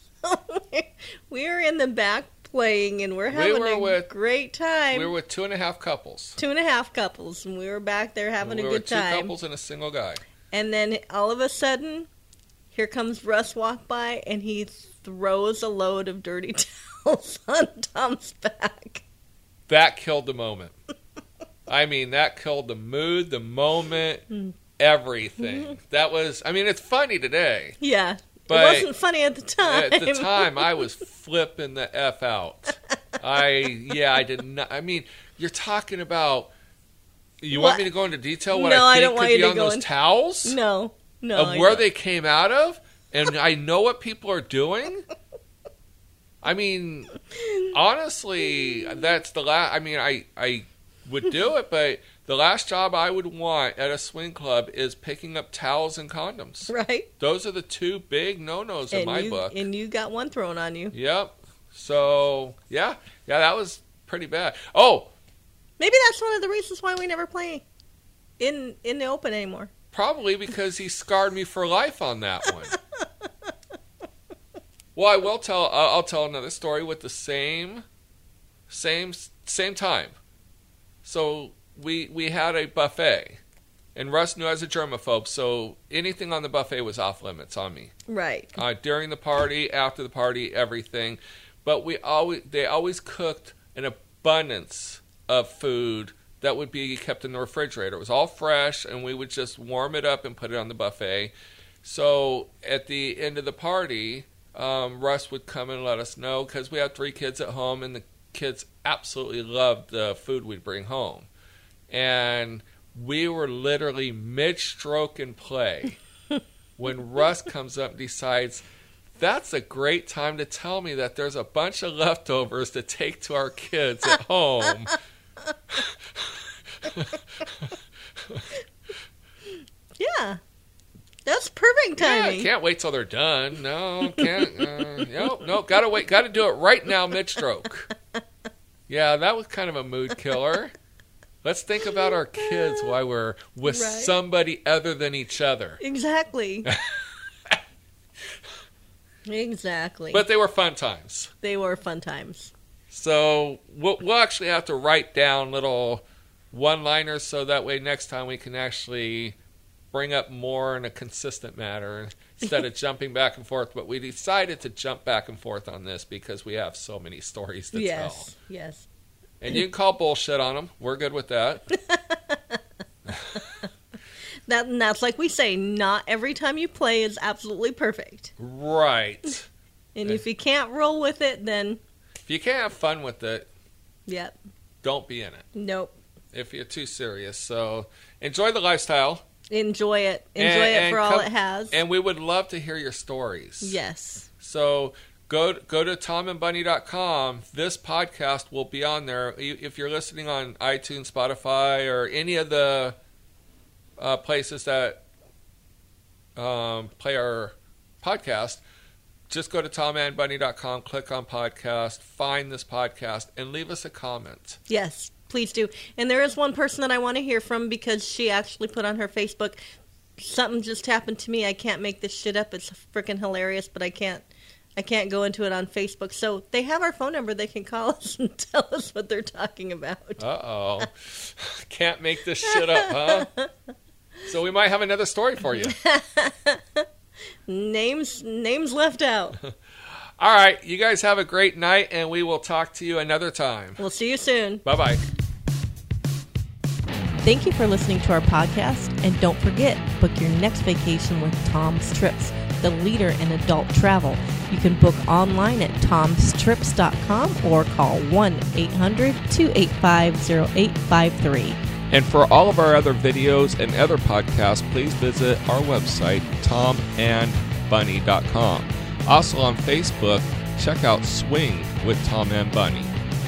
we were in the back playing, and we're having were a with- great time. We were with two and a half couples. two and a half couples, and we were back there having we a were good two time. couples and a single guy. And then all of a sudden, here comes Russ walk by, and he throws a load of dirty towels on Tom's back. that killed the moment. I mean, that killed the mood, the Hmm. moment, everything. That was, I mean, it's funny today. Yeah, But- it wasn't funny at the time. At the time, I was flipping the F out. I, yeah, I did not. I mean, you're talking about, you What? want me to go into detail what No, I I think don't could want be you to on go those in- towels? no, no, Of I where don't. they came out of? and I know what people are doing. I mean, honestly, that's the last. I mean, I I would do it, but the last job I would want at a swing club is picking up towels and condoms. right? Those are the two big no nos in and my you book. and you got one thrown on you. Yep. So yeah, yeah, that was pretty bad. Oh, Maybe that's one of the reasons why we never play in in the open anymore. probably because he scarred me for life on that one. well, I will tell. I'll I'll tell another story with the same, same, same time. So we we had a buffet, and Russ knew I was a germaphobe, so anything on the buffet was off limits on me. Right. uh, during the party, after the party, everything. But we always they always cooked an abundance of food that would be kept in the refrigerator. It was all fresh, and we would just warm it up and put it on the buffet. So at the end of the party, um, Russ would come and let us know because we had three kids at home, and the kids absolutely loved the food we'd bring home. And we were literally mid stroke in play when Russ comes up and decides that's a great time to tell me that there's a bunch of leftovers to take to our kids at home. Yeah. That's perfect yeah, timing. can't wait till they're done. No, can't. Uh, no, no, gotta wait. Gotta do it right now, mid stroke. Yeah, that was kind of a mood killer. Let's think about our kids while we're with Right. somebody other than each other. exactly. exactly. But they were fun times. they were fun times. So we'll, we'll actually have to write down little one liners so that way next time we can actually bring up more in a consistent manner instead of jumping back and forth. But we decided to jump back and forth on this because we have so many stories to yes. tell. Yes. And you can call bullshit on them. We're good with that. That and that's like we say, not every time you play is absolutely perfect. right. If And if you can't roll with it, then you can't have fun with it, yep. don't be in it Nope. if you're too serious. So enjoy the lifestyle. Enjoy it. Enjoy And- it and for all come- it has. And we would love to hear your stories. yes. So go go to tomandbunny.com. This podcast will be on there. You- If you're listening on iTunes, Spotify, or any of the uh, places that um, play our podcast, just go to tomandbunny.com, click on podcast, find this podcast, and leave us a comment. Yes, please do. And there is one person that I want to hear from because she actually put on her Facebook, something just happened to me. I can't make this shit up. It's freaking hilarious, but I can't. I can't go into it on Facebook. So they have our phone number. They can call us and tell us what they're talking about. Uh oh. Can't make this shit up, huh? So we might have another story for you. Names names left out. All right. You guys have a great night, and we will talk to you another time. We'll see you soon. Bye bye. Thank you for listening to our podcast. And don't forget, book your next vacation with Tom's Trips, the leader in adult travel. You can book online at tomstrips.com or call 1 800 285 0853. And for all of our other videos and other podcasts, please visit our website, tomandbunny.com. Also on Facebook, check out Swing with Tom and Bunny.